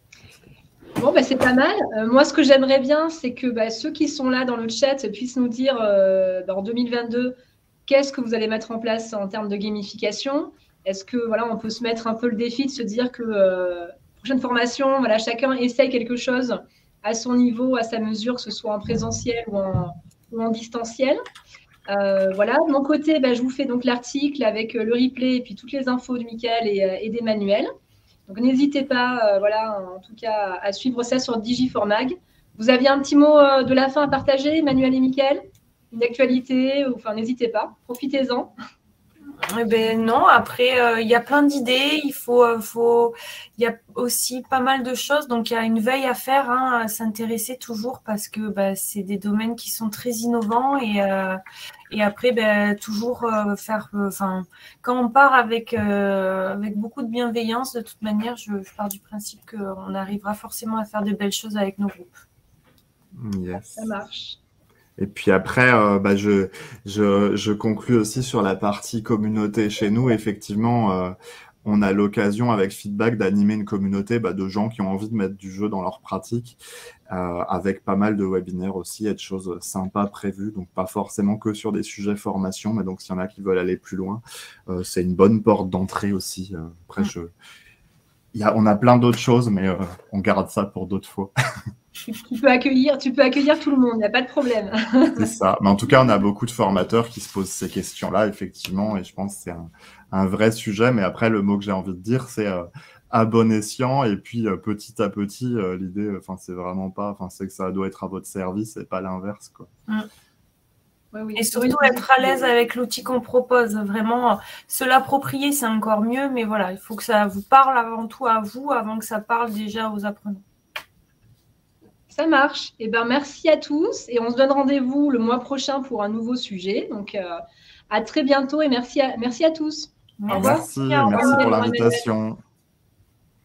Bon, bah, c'est pas mal. Euh, moi, ce que j'aimerais bien, c'est que bah, ceux qui sont là dans le chat puissent nous dire euh, bah, en 2022 qu'est-ce que vous allez mettre en place en termes de gamification? Est-ce que voilà, on peut se mettre un peu le défi de se dire que euh, prochaine formation, voilà, chacun essaye quelque chose à son niveau, à sa mesure, que ce soit en présentiel ou en, ou en distanciel? voilà, de mon côté, je vous fais donc l'article avec le replay et puis toutes les infos de Michael et, et d'Emmanuel. Donc n'hésitez pas, euh, voilà, en tout cas, à suivre ça sur Digiformag. Vous aviez un petit mot euh, de la fin à partager, Emmanuel et Mickaël? Une actualité? Enfin, n'hésitez pas, profitez-en. Eh ben non, après, euh, il y a plein d'idées. Il faut, euh, faut, y a aussi pas mal de choses. Donc, il y a une veille à faire, hein, à s'intéresser toujours parce que bah, c'est des domaines qui sont très innovants et, euh, et après, ben, toujours faire. Enfin, quand on part avec, avec beaucoup de bienveillance, de toute manière, je, je pars du principe qu'on arrivera forcément à faire de belles choses avec nos groupes. Yes. Ça marche. Et puis après, euh, bah, je, je, je, conclus aussi sur la partie communauté chez nous. Effectivement, euh, on a l'occasion avec Feedback d'animer une communauté bah, de gens qui ont envie de mettre du jeu dans leur pratique, euh, avec pas mal de webinaires aussi et de choses sympas prévues. Donc pas forcément que sur des sujets formation, mais donc s'il y en a qui veulent aller plus loin, c'est une bonne porte d'entrée aussi. après, je, y a, on a plein d'autres choses, mais on garde ça pour d'autres fois. tu, peux accueillir, tu peux accueillir tout le monde, il n'y a pas de problème. c'est ça. Mais en tout cas, on a beaucoup de formateurs qui se posent ces questions-là, effectivement, et je pense que c'est un, vrai sujet. Mais après, le mot que j'ai envie de dire, c'est euh, à bon escient, et puis euh, petit à petit, euh, l'idée, enfin, c'est vraiment pas, enfin, c'est que ça doit être à votre service et pas l'inverse, quoi. Mm. Et surtout être à l'aise avec l'outil qu'on propose. Vraiment, se l'approprier, c'est encore mieux, mais voilà, il faut que ça vous parle avant tout à vous, avant que ça parle déjà aux apprenants. Ça marche. Eh ben, merci à tous et on se donne rendez-vous le mois prochain pour un nouveau sujet. Donc, euh, à très bientôt et merci à, merci à tous. Merci, merci pour l'invitation.